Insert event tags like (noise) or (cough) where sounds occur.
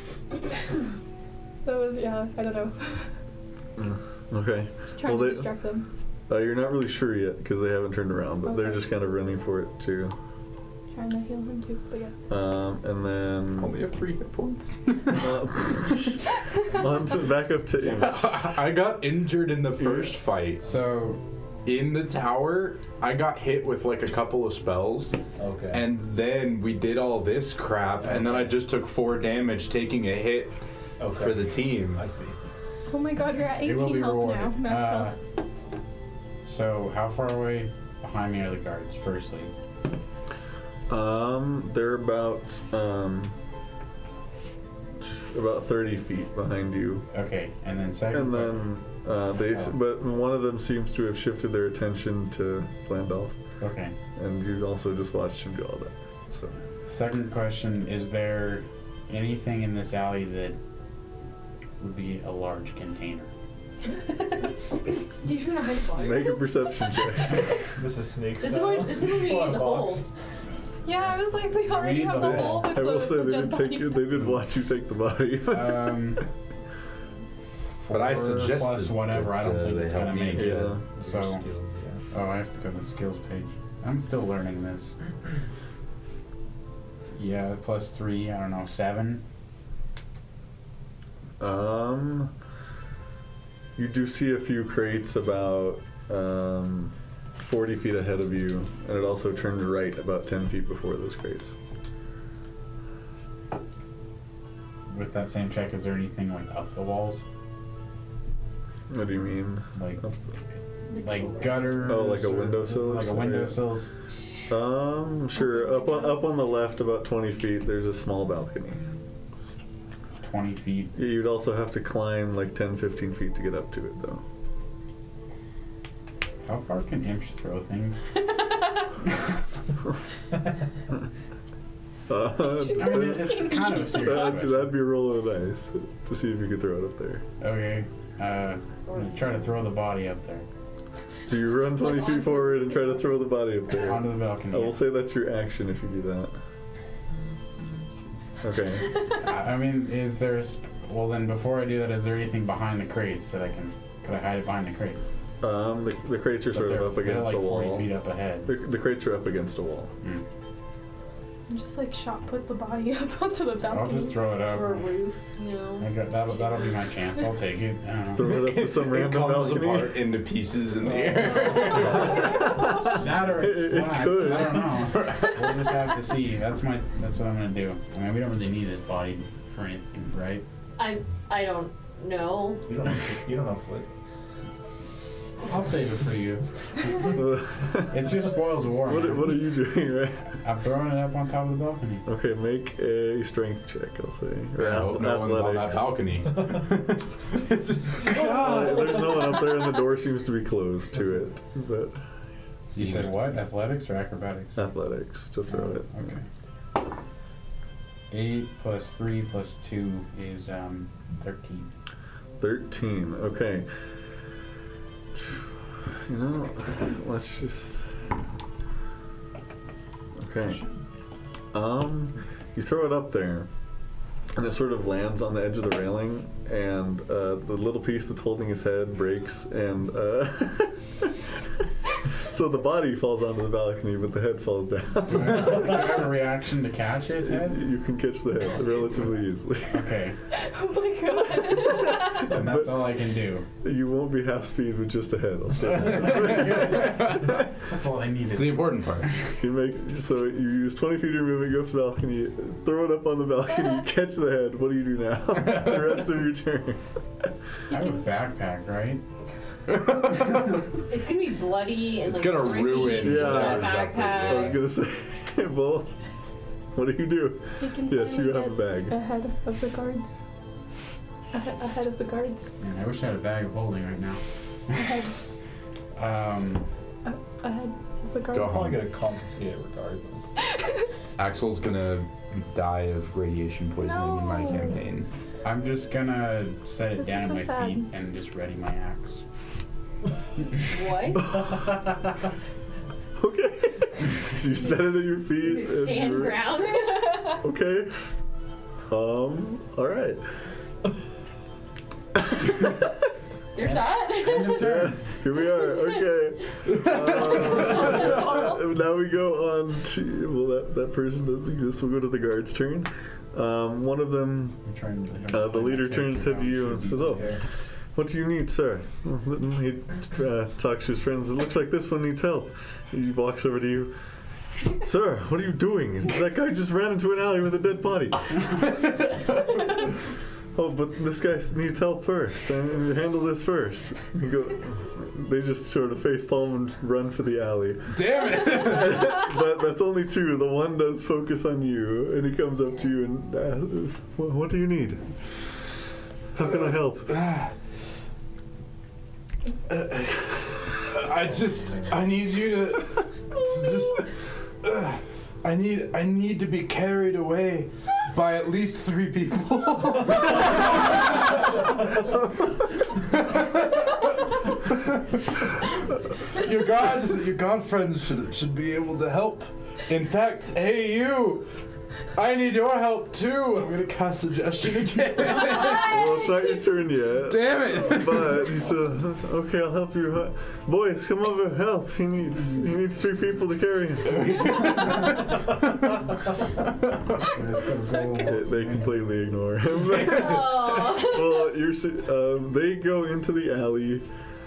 that was, yeah, I don't know. Okay. Just trying Well, to they- distract them. Uh, you're not really sure yet because they haven't turned around, but they're Okay. just kind of running for it too. Trying to heal him too, but yeah. Um, and then Only (laughs) have three hit points. uh, (laughs) on to, back up to Imp. I got injured in the first fight. So, In the tower, I got hit with like a couple of spells, Okay. and then we did all this crap, and then I just took four damage taking a hit okay. for the team. I see. Oh my god, you're at it will 18 be health now. rewarded. Max Uh, health. so, how far away behind me are the guards, firstly? Um, they're about um, about thirty feet behind you, Okay, and then and second. then uh, they. But one of them seems to have shifted their attention to Flandolf, Okay. and you also just watched him do all that. So Second question: Is there anything in this alley that would be a large container? You should hide water. make a perception check. This is snake This is style. where- this is where we Or a need the box. hole. Yeah, I was like, we already need have the the hole. hole with I will the, say the they dead did take. bodies. They did watch you take the body. Um, (laughs) But I four suggested plus whatever. I don't that, uh, think they it's help gonna me make yeah. it. Your So, skills, yeah. oh, I have to go to the skills page. I'm still learning this. Yeah, plus three. I don't know, seven. Um, you do see a few crates about um, 40 feet ahead of you, and it also turned right about 10 feet before those crates. With that same check, is there anything like up the walls, What do you mean? like like gutters? Oh, like a or- windowsill or Like a something? windowsill. Um, sure. Up on, up on the left, about 20 feet, there's a small balcony. Twenty feet. You'd also have to climb like 10, 15 feet to get up to it, though. (laughs) How far can imps throw things? Uh, I mean, (laughs) it's kind of a serious that'd, question. that'd be a roll of dice to see if you could throw it up there. Okay. Uh, try to throw the body up there So you run 20 feet forward and try to throw the body up there. onto the balcony. I will say that's your action if you do that. (laughs) Okay. I I mean, is there? a sp- Well, then before I do that, is there anything behind the crates that I can? Could I hide it behind the crates? Um, the, the crates are But sort they're- of up against they're like the wall. Forty feet up ahead. The, the crates are up against a wall. Mm. I'm just like shot put the body (laughs) up onto the I'll balcony. just throw it Or a up. roof. No. I got- That'll, that'll be my chance. I'll take it. I don't know. Throw (laughs) it up to some It random comes balcony. apart into pieces in the (laughs) air. That or it It- it splats. could. I (laughs) don't know. We'll just have to see. That's my. That's what I'm gonna do. I mean, we don't really need this body for anything, right? I I don't know. You don't have to, you don't have (laughs) to. I'll save it for you. (laughs) (laughs) It just spoils war. what, are- man. what are you doing, right? I'm throwing it up on top of the balcony. Okay, make a strength check, I'll say. Or I hope no one's on athletics. that balcony. Uh, there's no one up there, and the door seems to be closed to it. But You said what? Athletics or acrobatics? athletics to throw it. Okay. Eight plus three plus two is um thirteen. (laughs) 13. Okay. You know, let's just. Okay. Um, you throw it up there, and it sort of lands on the edge of the railing, and uh, the little piece that's holding his head breaks, and uh, (laughs) so the body falls onto the balcony, but the head falls Do down. I have a reaction to catch his head? (laughs) you can catch the head relatively easily. (laughs) Okay, (laughs) oh my god. and that's all I can do. You won't be half speed with just a head. I'll say that. That's all I It's needed. the important part. (laughs) You make so you use twenty feet of movement, go up the balcony, throw it up on the (laughs) balcony, catch the head. What do you do now? the rest of your turn. I have a backpack, right? It's gonna be bloody and It's like, gonna drippy ruin Yeah. and yours up with I was backpack. gonna say, (laughs) well, what do you do? You can Yes, you finally have a get bag. Ahead of the guards. Ahe- Ahead of the guards. Man, I wish I had a bag of holding right now. Ahead. Um, Uh, ahead of the guards. Go home. I'm gonna confiscate it regardless. Axel's gonna die of radiation poisoning in my No. campaign. I'm just gonna set it This is down at so my sad. feet and just ready my (laughs) axe. (laughs) What? Okay. (laughs) so you set it at your feet. and Stand you're- ground. (laughs) Okay. Um. All right. (laughs) There's (laughs) that. Yeah, here we are. (laughs) Okay. Um, (laughs) now we go on to well, that that person doesn't exist. We'll go to the guard's turn. Um, one of them I'm trying to. Uh, the leader turns to you and says, "Oh, what do you need, sir?" He uh, talks to his friends. It looks like this one needs help. He walks over to you. Sir, what are you doing? That guy just ran into an alley with a dead body. oh, but this guy needs help first. Uh, handle this first. You go. they just sort of facepalm and just run for the alley. Damn it! but that's only two. The one does focus on you, and he comes up to you and asks, "Wha- "What do you need? How can I help?" I just I need you to, to just uh, I need I need to be carried away by at least three people. (laughs) your gods, your god friends should should be able to help. In fact, hey you, I need your help too. I'm gonna cast suggestion again. well, it's not your turn yet. Damn it! But he said, "Okay, I'll help you. Uh, Boys, come over, help. He needs he needs three people to carry him." They, they completely ignore him. Oh. (laughs) well, you're se- um, they go into the alley,